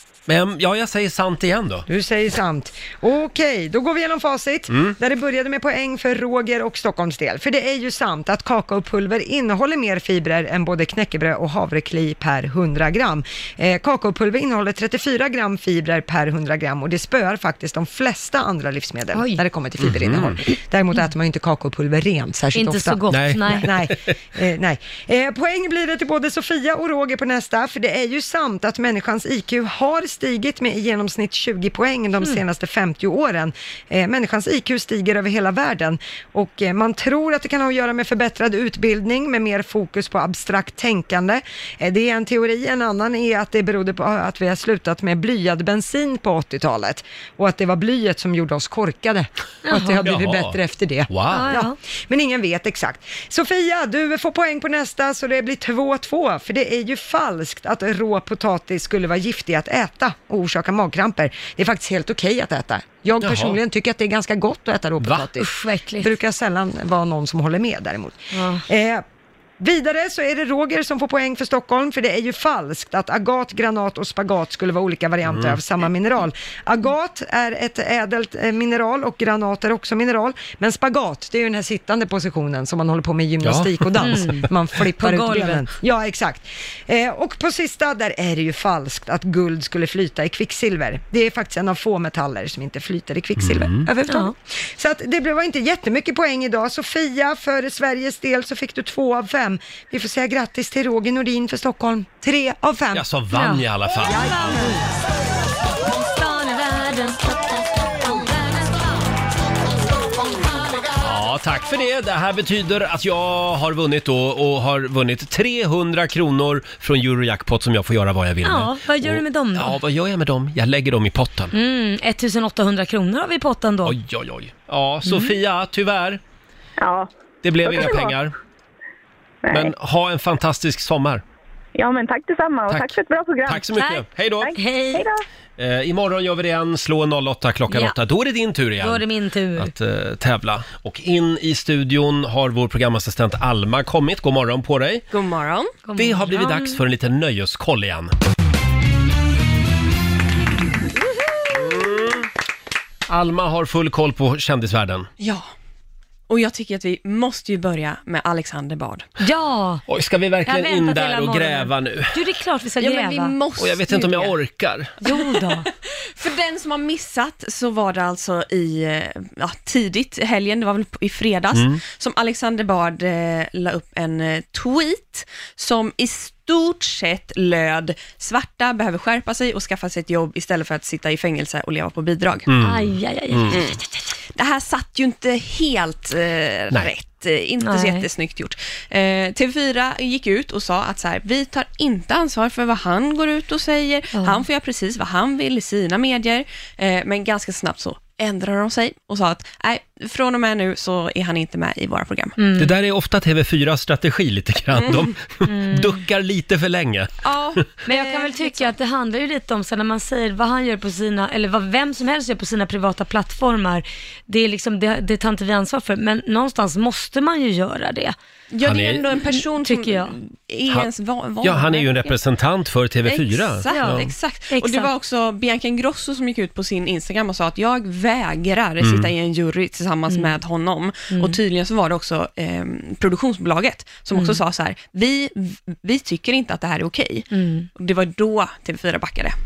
Men ja, jag säger sant igen då. Du säger sant. Okej, då går vi igenom facit. Mm. Där det började med poäng för Roger och Stockholms del. För det är ju sant att kakaopulver innehåller mer fibrer än både knäckebröd och havrekli per 100 gram. Eh, kakaopulver innehåller 34 gram fibrer per 100 gram och det spöar faktiskt de flesta andra livsmedel Oj. när det kommer till fiberinnehåll. Däremot äter man ju inte kakaopulver rent särskilt Inte ofta. så gott, Mhm. Nej. nej. Nej, eh, nej. Eh, poäng blir det till både Sofia och Roger på nästa, för det är ju sant att människans IQ har stigit med i genomsnitt 20 poäng de senaste 50 åren. Eh, människans IQ stiger över hela världen och eh, man tror att det kan ha att göra med förbättrad utbildning med mer fokus på abstrakt tänkande. Eh, det är en teori, en annan är att det berodde på att vi har slutat med blyad bensin på 80-talet och att det var blyet som gjorde oss korkade och att det har blivit Jaha. bättre efter det. Wow. Ja, Ja, men ingen vet exakt. Sofia, du får poäng på nästa så det blir 2-2, för det är ju falskt att rå potatis skulle vara giftig att äta och orsaka magkramper. Det är faktiskt helt okej att äta. Jag Jaha. personligen tycker att det är ganska gott att äta råpotatis. Usch, vad äckligt. Brukar sällan vara någon som håller med däremot. Ja. Eh, Vidare så är det Roger som får poäng för Stockholm, för det är ju falskt att agat, granat och spagat skulle vara olika varianter Mm. av samma mineral. Agat är ett ädelt eh, mineral och granat är också mineral, men spagat, det är ju den här sittande positionen som man håller på med i gymnastik och dans. Man flippar Mm. På ut golvet. benen. Ja, exakt. Eh, och på sista, där är det ju falskt att guld skulle flyta i kvicksilver. Det är faktiskt en av få metaller som inte flyter i kvicksilver Mm. överhuvudtaget. Så att det blev var inte jättemycket poäng idag. Sofia, för Sveriges del så fick du två av fem. Vi får säga grattis till Roger Nordin för Stockholm. Tre av fem. Jag som vann Ja. i alla fall. Stan i världen. Ja, tack för det. Det här betyder att jag har vunnit då och har vunnit 300 kronor från Eurojackpot som jag får göra vad jag vill med. Ja, vad gör du Och- med dem då? Ja, vad gör jag med dem? Jag lägger dem i potten. Mm, 1800 kronor har vi i potten då. Oj, oj, oj. Ja, Mm. Sofia, tyvärr. Ja, Det blev Vad kan inga det vara? pengar. nej. Men ha en fantastisk sommar. ja, men tack detsamma och Tack. tack, för ett bra program. Tack så mycket. Tack. Hej då. Tack. Hej. Hej då. Eh, imorgon gör vi det igen. Slå en 08 klockan Ja. 8. Då är det din tur igen. Då är det min tur. att eh, tävla. Och in i studion har vår programassistent Alma kommit. God morgon på dig. God morgon. God Det har blivit morgon. dags för en liten nöjeskoll igen. Mm. Alma har full koll på kändisvärlden. Ja. Och jag tycker att vi måste ju börja med Alexander Bard. Ja! Oj, ska vi verkligen Jag har väntat in där hela och morgonen. gräva nu? Du, det är klart vi ska Ja, gräva. men vi måste Och jag vet inte om ju jag det. orkar. Jo då. För den som har missat så var det alltså i, eh, ja, tidigt i helgen, det var väl i fredags, Mm. som Alexander Bard eh, la upp en eh, tweet som i stort sett löd svarta behöver skärpa sig och skaffa sig ett jobb istället för att sitta i fängelse och leva på bidrag. Mm. Aj, aj, aj, aj. Det här satt ju inte helt eh, rätt, eh, inte så Nej. jättesnyggt gjort. Eh, TV4 gick ut och sa att så här, vi tar inte ansvar för vad han går ut och säger, han får göra precis vad han vill i sina medier, eh, men ganska snabbt så ändrade de sig och sa att nej, från och med nu så är han inte med i våra program. Det där är ofta TV4s strategi lite grann. Mm. De Mm. duckar lite för länge. Ja, Eh, Men jag kan väl tycka att det handlar ju lite om så när man säger vad han gör på sina, eller vad vem som helst gör på sina privata plattformar, det, är liksom, det, det tar inte vi ansvar för, men någonstans måste man ju göra det. ja, Han det är- är ändå en person som tycker jag. är Han- ens van, Ja, han är ju en representant för TV4. Exakt, Ja. exakt. Och det Exakt. var också Bianca Ingrosso som gick ut på sin Instagram och sa att jag vägrar Mm. sitta i en jury tillsammans Mm. med honom. Och tydligen så var det också eh, produktionsbolaget som Mm. också sa så här, vi, vi tycker inte att det här är okej. Mm. Och det var då TV4 backade.